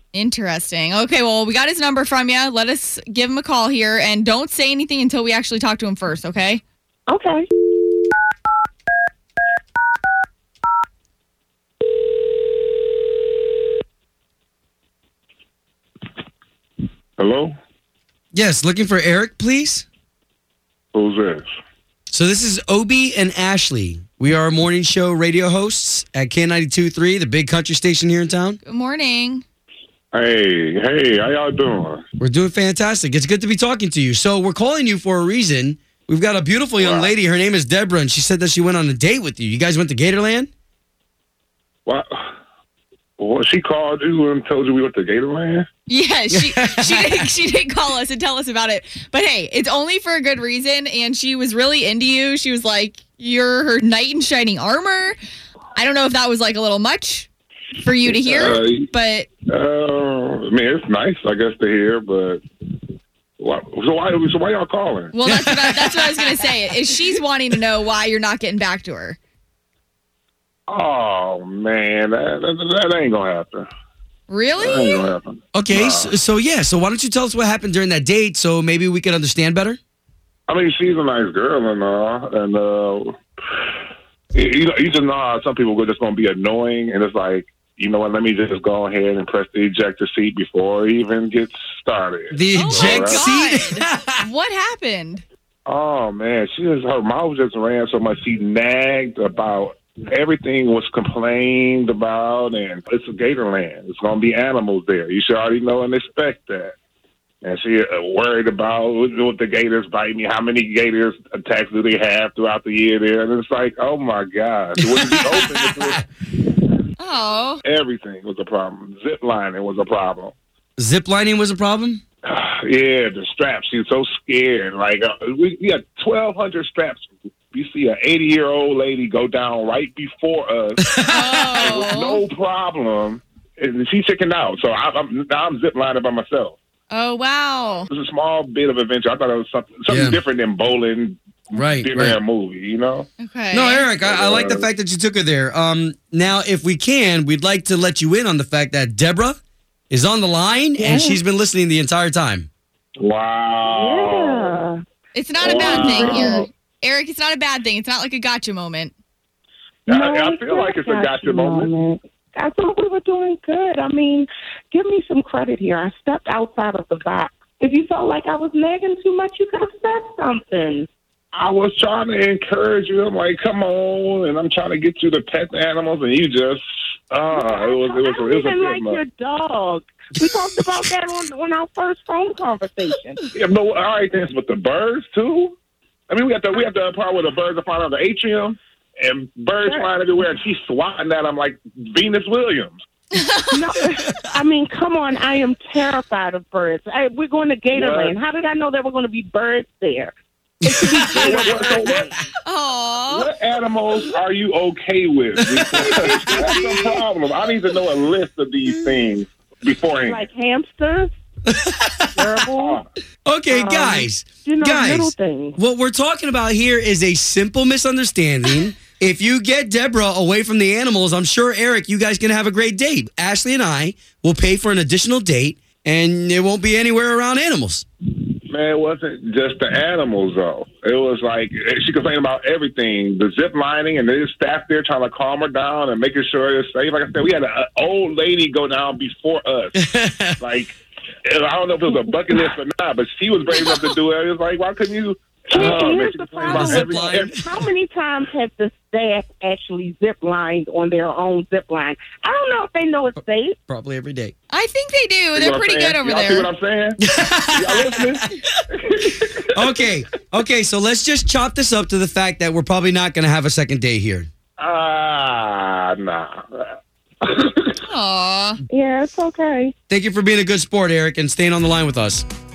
Interesting. Okay, well, we got his number from you. Let us give him a call here and don't say anything until we actually talk to him first, okay? okay. Hello? Yes. Looking for Eric, please. Who's this? So this is Obi and Ashley. We are morning show radio hosts at K92.3, the big country station here in town. Good morning. Hey, hey, how y'all doing? We're doing fantastic. It's good to be talking to you. So we're calling you for a reason. We've got a beautiful young Wow. lady. Her name is Deborah, and she said that she went on a date with you. You guys went to Gatorland? What? Well, she called you and told you we went to Gatorland? Yeah, she she did, she did call us and tell us about it. But hey, it's only for a good reason. And she was really into you. She was like, "You're her knight in shining armor." I don't know if that was like a little much for you to hear, Uh, but uh, I mean, it's nice, I guess, to hear, but why, so why so why y'all calling? well, that's what I, that's what I was gonna say. Is she's wanting to know why you're not getting back to her? Oh, man, that, that, that ain't going to happen. That ain't Really? going to happen. Okay. So, so yeah. So why don't you tell us what happened during that date so maybe we can understand better? I mean, she's a nice girl and uh, and uh, e-, you, you know, you just know how uh, some people are just gonna be annoying, and it's like, you know what? Let me just go ahead and press the ejector seat before it even gets started. The Oh my eject seat. God. What happened? Oh man, she just her mouth just ran so much. She nagged about everything was complained about, and it's a Gatorland. It's gonna be animals there. You should already know and expect that. And she uh, worried about what the gators bite me. How many gators attacks do they have throughout the year there? And it's like, oh my gosh, it wouldn't be open. if it was- Oh, everything was a problem. Zip lining was a problem. Zip lining was a problem. Yeah, the straps. She's so scared. Like uh, we, we had twelve hundred straps. You see an eighty-year-old lady go down right before us, oh, no problem, and she chickened out. So I, I'm now I'm zip lining by myself. oh, wow. It was a small bit of adventure. I thought it was something, something Yeah. different than bowling, Right, dinner, right. and movie. You know? Okay. No, Eric, I, I like the fact that you took her there. Um, now, if we can, we'd like to let you in on the fact that Deborah is on the line and she's been listening the entire time. Wow. Yeah. It's not a bad thing Wow. here. Eric, it's not a bad thing. It's not like a gotcha moment. I, I feel like it's a gotcha moment. I thought we were doing good. I mean, give me some credit here. I stepped outside of the box. If you felt like I was nagging too much, you could have said something. I was trying to encourage you. I'm like, come on, and I'm trying to get you to pet the animals, and you just ah, it was it was I it was a even good like month. your dog. We talked about that on, on our first phone conversation. Yeah, but all right, then, but the birds too. I mean, we have to we have to part with the birds to find out the atrium and birds Sure. flying everywhere, and she's swatting that. I'm like Venus Williams. No, I mean, come on. I am terrified of birds. I, we're going to Gatorland. How did I know there were going to be birds there? So what, what- so what, Aw. what animals are you okay with? Because That's the problem. I need to know a list of these things beforehand. Uh, Like hamsters, gerbils, Okay, Um, guys. you know, Guys. little things. What we're talking about here is a simple misunderstanding. if you get Deborah away from the animals, I'm sure, Eric, you guys can have a great date. Ashley and I will pay for an additional date, and it won't be anywhere around animals. Man, it wasn't just the animals though. It was like she complained about everything, the zip lining, and there's staff there trying to calm her down and making sure it's safe. Like I said, we had an old lady go down before us. like I don't know if it was a bucket list or not, but she was brave enough to do it. It was like, why couldn't you? Here- Oh, man, here's she the complained about problem. zip every- with line. every- that. How many times has the staff actually zip lined on their own zip line? I don't know if they know it's safe. Probably every day. I think they do. You know They're what pretty I'm good saying? over Y'all See there. what I'm saying? Y'all listening? Okay, okay, so let's just chop this up to the fact that we're probably not going to have a second date here. Ah, nah. Aw. Yeah, it's okay. Thank you for being a good sport, Eric, and staying on the line with us.